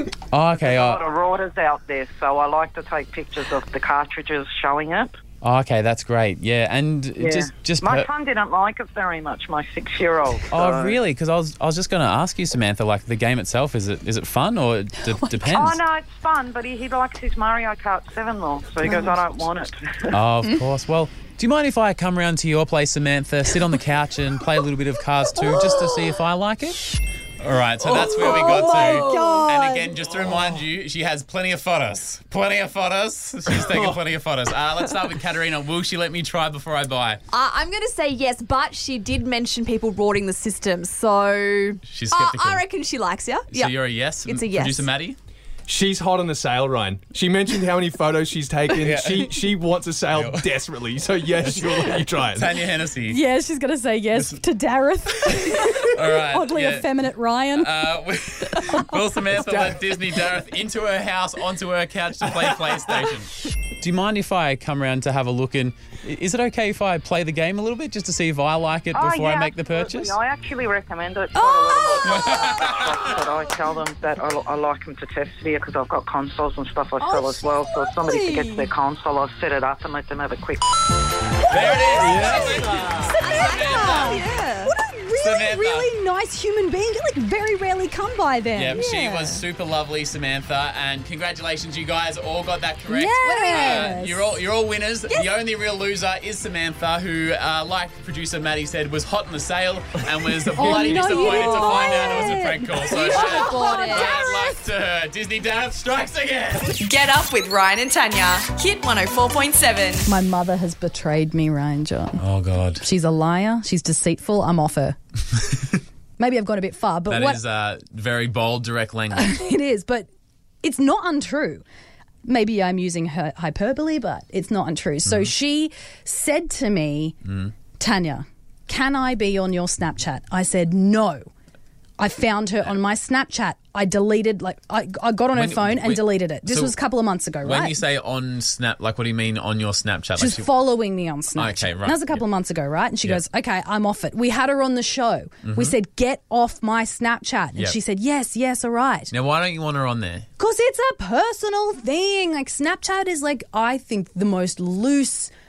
Oh, okay. A lot Oh, of rorters out there, so I like to take pictures of the cartridges showing up. oh, okay. That's great. Yeah, and just just. my per- son didn't like it very much. My six-year-old. Oh so- really? Because I was I was just going to ask you, Samantha. Like the game itself, is it is it fun or it d- depends? Oh no, it's fun, but he, he likes his Mario Kart Seven more, so he goes, "I don't want it." Oh, of course. Well, do you mind if I come round to your place, Samantha, sit on the couch and play a little bit of Cars 2 just to see if I like it? All right, so that's where we got to. And again, just to remind you, she has plenty of photos. Plenty of photos. She's taken plenty of photos. Uh, let's start with Katerina. Will she let me try before I buy? Uh, I'm going to say yes, but she did mention people rorting the system, so She's Uh, skeptical. I reckon she likes you. So you're a yes? It's a yes. Producer Maddie? She's hot on the sale, Ryan. She mentioned how many photos she's taken. She she wants a sale desperately. So yes, she'll let you try it. Tanya Hennessy. Yeah, she's going to say yes to Dareth. All right. Oddly yeah. effeminate Ryan. Uh, Will Samantha let Disney Dareth into her house, onto her couch to play PlayStation. Do you mind if I come round to have a look? And i- is it okay if I play the game a little bit just to see if I like it before I Oh, yeah, make the absolutely. purchase? I actually recommend it. Oh! Oh! but I tell them that I, I like them to test it here because I've got consoles and stuff I Oh, sell as well. So if somebody forgets their console, I set it up and let them have a quick. There it is. Samantha! What a really, Samantha. really nice human being. You're like very rarely come by them. Yep, she was super lovely, Samantha, and congratulations, you guys all got that correct. Yes. Uh, you're all you're all winners. The only real loser is Samantha, who, uh, like producer Maddie said, was hot in the sale and was Oh, bloody no, you disappointed didn't to find out it was a buy prank call. So You should have bought it. bad luck to her. Disney Dad strikes again. Get up with Ryan and Tanya. Hit 104.7. My mother has betrayed me, Ryan John. Oh God, She's a liar. She's deceitful. I'm off her. Maybe I've gone a bit far, but that is what uh, very bold, direct language. it is, but it's not untrue. Maybe I'm using her hyperbole, but it's not untrue. Mm-hmm. So she said to me, Mm. Tanya, can I be on your Snapchat? I said, no. I found her on my Snapchat. I deleted, like, I, I got on When- her phone and when- deleted it. This so was a couple of months ago, When right? you say on Snap, like what do you mean on your Snapchat? She was like, she- following me on Snapchat. Okay, right. And That was a couple of months ago, right? And she Yep. goes, "Okay, I'm off it." We had her on the show. Mm-hmm. We said, "Get off my Snapchat," and Yep. she said, "Yes, yes, all right." now, why don't you want her on there? Because it's a personal thing. Like, Snapchat is like, I think, the most loose